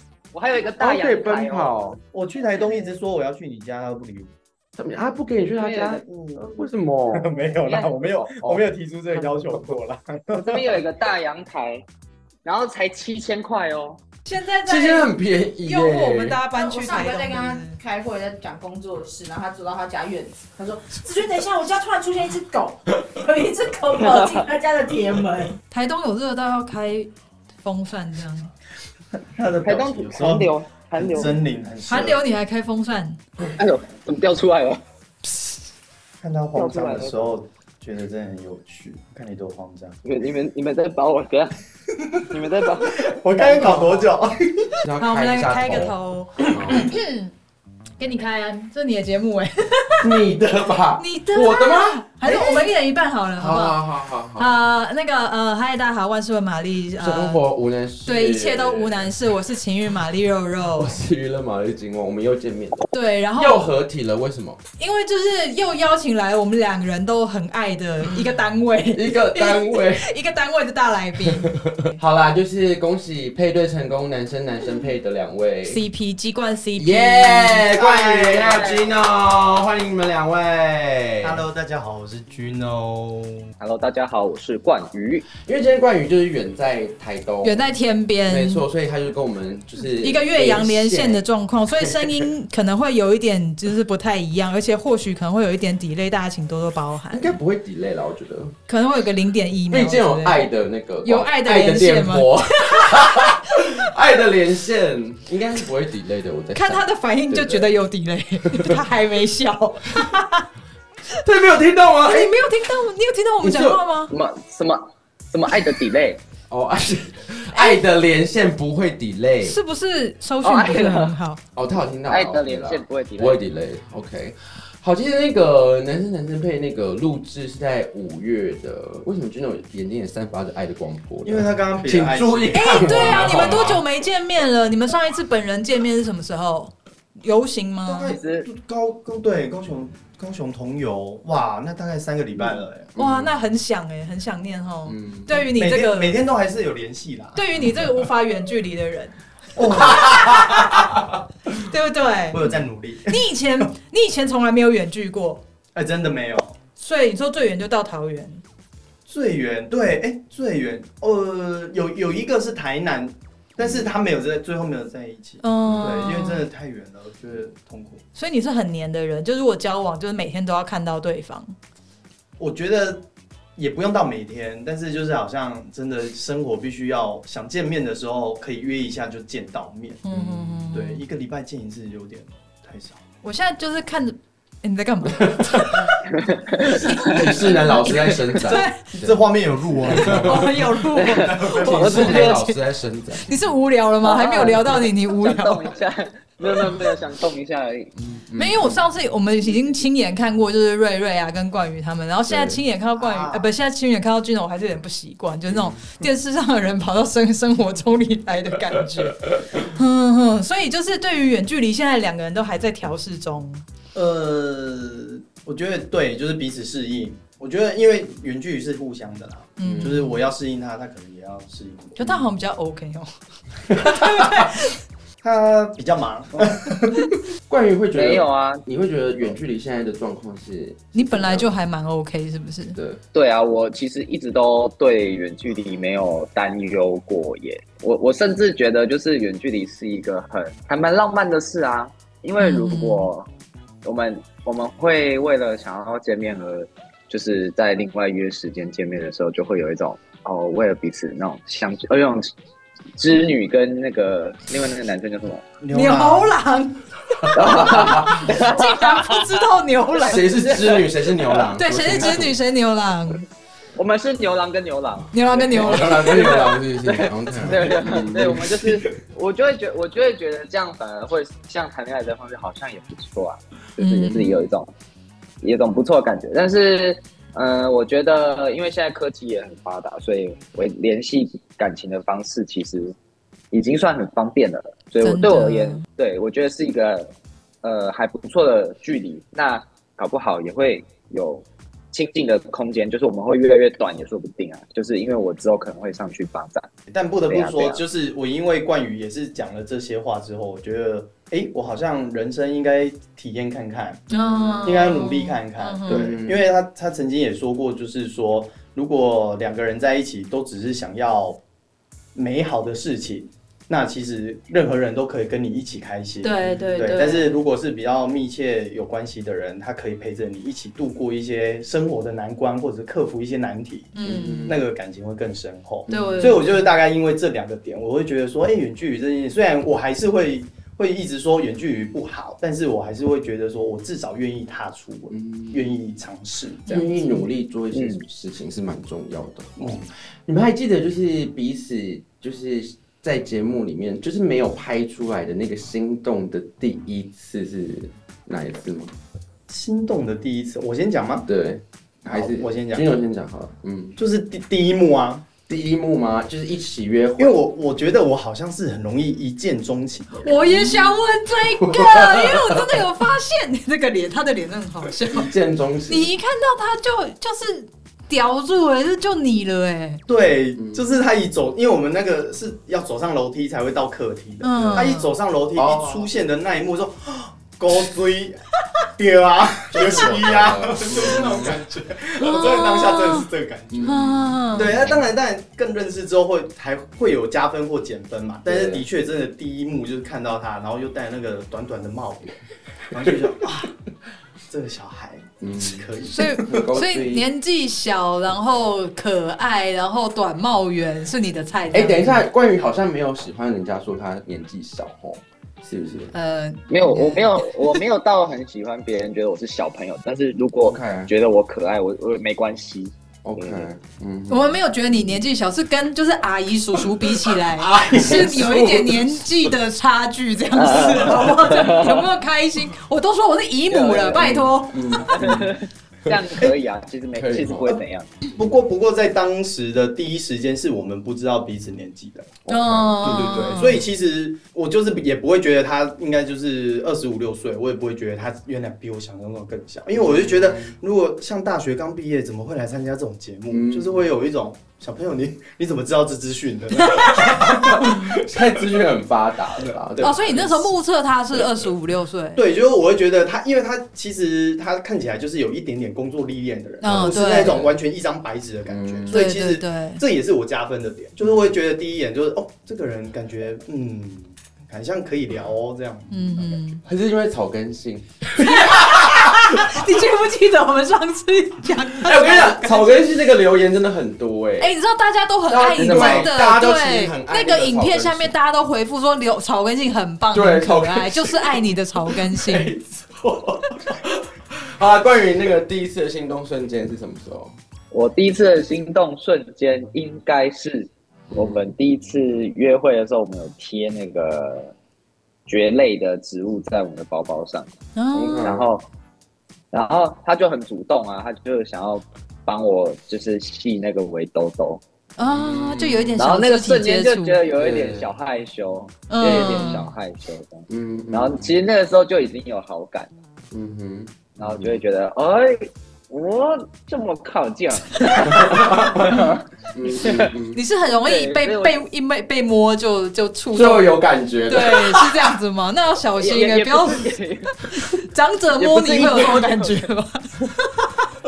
我还有一个大还阳可台以奔哦，跑。我去台东一直说我要去你家，他都不理怎么他不给你去他家？我。为什 么？没有啦，我没有，哦我没有提出这个要求过啦。我这边有一个大阳台，然后才七千块哦，现在在其实很便宜耶诱惑我们大家搬我去上台礼拜在跟他东。开会，在讲工作的事，然后他走到他家院子，他说：“子君，等一下，我家突然出现一只狗，有一只狗跑进他家的铁门。台东有热到要开风扇这样，他的台表东情有时候寒流，寒很流，狰狞，很寒流你还开风扇？哎呦，怎么掉出来了？哦看他慌张的时候，觉得真的很有趣。看你多慌张，你们你们你们在把我等一下， 你们在把 我刚刚搞多久？然后好，我们开一来下开个头，给你开啊，这是你的节目哎、你的吧？你的、我的吗？还是我们一人一半好了，好好不好？好好好啊好。呃，那个呃，嗨，大家好，万事问玛丽， 生呃，活无难事，对，一切都无。难事，我是情欲玛丽肉肉我，是娱乐玛丽金旺，我们又见面了，对，然 又后合体了，为什么？因为就是又邀请来我们两个人都很爱的一个单位，一个单 位。 一个单位的大来 宾好啦，就是恭喜配对成功，男生男生配的两 位。 ，CP 鸡冠 CP，耶！冠宇还有 Gino，欢迎你们两位。 Hello，大家好，我是 Gino。 Hello，大家好，我是冠宇，因为今天冠宇就是远在台东，远在天边，没错，所以他就跟我们就是一个岳阳连线的状况，所以 声音可能会有一点就是不太一样，而且或许可能会有一点 delay，大家请多多包连线，涵应，该不会 delay 了，我觉得。可能会有个零点一因秒。为已经有爱的那个哦有爱的爱的连线电吗波， 爱的连线应该是不会 delay 的。我在看想他的反应就觉得有 delay，他还没笑。对，没有听到吗？你 哎没有听到？你有听到我们讲话吗？什么什么什么爱的 delay，哦，爱爱的连线不会 delay。是不是收讯不是很好？哦，他有听到爱的连线不会不会 delay， delay。OK，好，其实那个男生男生配那个录制是在五月的，为什么 Gino 眼睛也散发着爱的光波呢？因为他刚刚比 请注意看我、对啊，你们多好久吗？没见面了？你们上一次本人见面是什么时候？游行大吗？概高高对高雄高雄同游哇，那大概三个礼拜了哎。哇，那很想哎，很想念哦。嗯，对于你每这天每个，天都还是有联系啦。对于你这个无法远距离的人， 对不对我？有在努力，你以前你以前从来没有远距过，哎，真的没有。所以你说最远就到桃园。最远对，哎、最远，呃，有有一个是台南，但是他没有在最后没有在一起，嗯，对，因为真的太远了，我觉得痛苦。所以你是很黏的人，就是我交往就是每天都要看到对方。我觉得也不用到每天，但是就是好像真的生活必须要想见面的时候可以约一下就见到面，嗯嗯嗯，对，。一个礼拜见一次有点太少。我现在就是看着、诶你在 干嘛？体适男老师在伸展， 这画面有入哦，我们有录，体啊适男老师在伸展。你是无聊哦了吗？还没有聊到你，你无想聊动。一下， 没有没有没有想动一下而已，嗯没有，因为我上次我们已经亲眼看过，就是瑞瑞啊跟冠宇他们，然后现在对亲眼看到冠宇，啊嗯呃，不，现在亲眼看到君总，我还是有点不习惯，就是那种电视上的人跑到生生活中里来的感 觉。哼哼，所以就是对于远距离，现在两个人都还在调试中。 呃，我觉得对，就是彼此适应。我觉得因为远距离是互相的啦，嗯就是我要适应他，他可能也要适应我。可他好像比较 OK 哦，他嗯比较忙，冠宇会觉得没有，啊，你会觉得远距离现在的状况是你本来就还蛮 OK 是不是？的，对啊，我其实一直都对远距离没有担忧过耶。我我甚至觉得，就是远距离是一个很还蛮浪漫的事啊。因为如果我们、我们会为了想要见面而就是在另外约时间见面的时候，就会有一种哦，为了彼此那种相聚，呃，那种织女跟那个另外那个男生叫什么？牛牛郎，竟然不知道牛郎，谁是织女，谁是牛郎？对，谁是织女，谁牛郎，我们是牛郎跟牛郎。牛郎跟牛 牛郎。郎跟牛郎是不是？OK 对对对对，我们就是，我就会觉，我就会觉得这样反而会像谈恋爱的方式，好像也不错啊，就是也嗯是有一种，有一种不错的感觉。但是，嗯、我觉得因为现在科技也很发达，所以我联系感情的方式其实已经算很方便了。所以我真的对我而言，对我觉得是一个呃还不错的距离。那搞不好也会有亲近的空间，就是我们会越来越短也说不定啊。就是因为我之后可能会上去发展，但不得不对啊对说，啊就是我因为冠宇也是讲了这些话之后，我觉得，哎、我好像人生应该体验看看，嗯应该努力看看，嗯对，嗯因为他他曾经也说过，就是说，如果两个人在一起都只是想要美好的事情，那其实任何人都可以跟你一起开心，对对对，但是如果是比较密切有关系的人，他可以陪着你一起度过一些生活的难关，或者是克服一些难题，嗯，那个感情会更深厚。对我所以我就是大概因为这两个点，我会觉得说，哎、远距离这件事，虽然我还是会会一直说远距离不好，但是我还是会觉得说我至少愿意踏出，嗯愿意尝试这样。愿意努力做一些事情是蛮重要的。嗯，你们还记得就是彼此就是在节目里面就是没有拍出来的那个心动的第一次是哪一次吗？心动的第一次，我先讲吗？对，还是好我先讲金勇先讲好了。嗯，就是第第一幕啊，第一幕吗？就是一起约会因为。我我觉得我好像是很容易一见钟情的人。我也想问这个， 因为我真的有发现这个脸，他的脸真的很好笑。 一见钟你情，一看到他就就是叼住了，这就你了哎、对嗯，就是他一走，因为我们那个是要走上楼梯才会到客厅的，嗯他一走上楼梯哦一出现的那一幕说，哦高追，对啊，就是啊， 就是那种感觉，我真的当下真的是这个感觉。嗯啊，对，那当然，当然更认识之后会还会有加分或减分嘛。但是的确，真的第一幕就是看到他，然后又戴那个短短的帽 子，然后就觉得哇，这个小孩嗯，可以。 所以高所追以年纪小，然后可爱，然后短帽圆是你的菜。哎、等一，下，关于好像没有喜欢人家说他年纪小哦，是不是呃，没有，我没有，我没有到很喜欢别人觉得我是小朋友，但是如果啊？OK 觉得我可爱，我我没关系。 OK，嗯，我们没有觉得你年纪小，是跟就是阿姨叔叔比起 来，是有一点年纪的差距这样子，啊好不好？这样有没有开心？我都说我是姨母有有 了，有拜托。这样可以啊，其实没可，以其实不会怎样。不过，不过在当时的第一时间是我们不知道彼此年纪的，对哦对对，所以其实我就是也不会觉得他应该就是二十五六岁，我也不会觉得他原来比我想象中的更小，因为我就觉嗯得如果像大学刚毕业，怎么会来参加这种节目？嗯就是会有一种小朋友你你怎么知道这资讯的？现在资讯很发达了 吧？对哦，所以你那时候目测他是二十五六岁， 对，就是我会觉得他，因为他其实他看起来就是有一点点工作历练的人，嗯不是对那种完全一张白纸的感觉，嗯所以对其对实对，这也是我加分的点，就是我会觉得第一眼就是哦，这个人感觉嗯，好像可以聊哦这样。嗯嗯，还是因为草根性？ 你记不记得我们上次讲？哎、我跟你讲，草根性这个留言真的很多哎、哎、你知道大家都很爱你，真大家的，真的大家都其实对很爱那那个个影片草下根面性大家都回复说刘草根性很棒，对很草可根爱，性就是爱你的草根性。好了，关于那个第一次的心动瞬间是什么时候？我第一次的心动瞬间应该是我们第一次约会的时候，我们有贴那个蕨类的植物在我们的包包上，嗯，然后，然后他就很主动啊，他就想要帮我就是系那个围兜兜，啊，就有一点然后小那个肢瞬体间接就触觉，得有一点对小害羞，就嗯有一点小害羞这样。嗯，然后其实那个时候就已经有好感，嗯哼，然后就会觉得，哎，我这么靠近啊，嗯嗯嗯，你是很容易对被所以我被一被被摸就就触最后动。有感觉对的，，是这样子吗？那要小也心哎、也不要是 长者也摸不你是会有一这种定感觉吗？张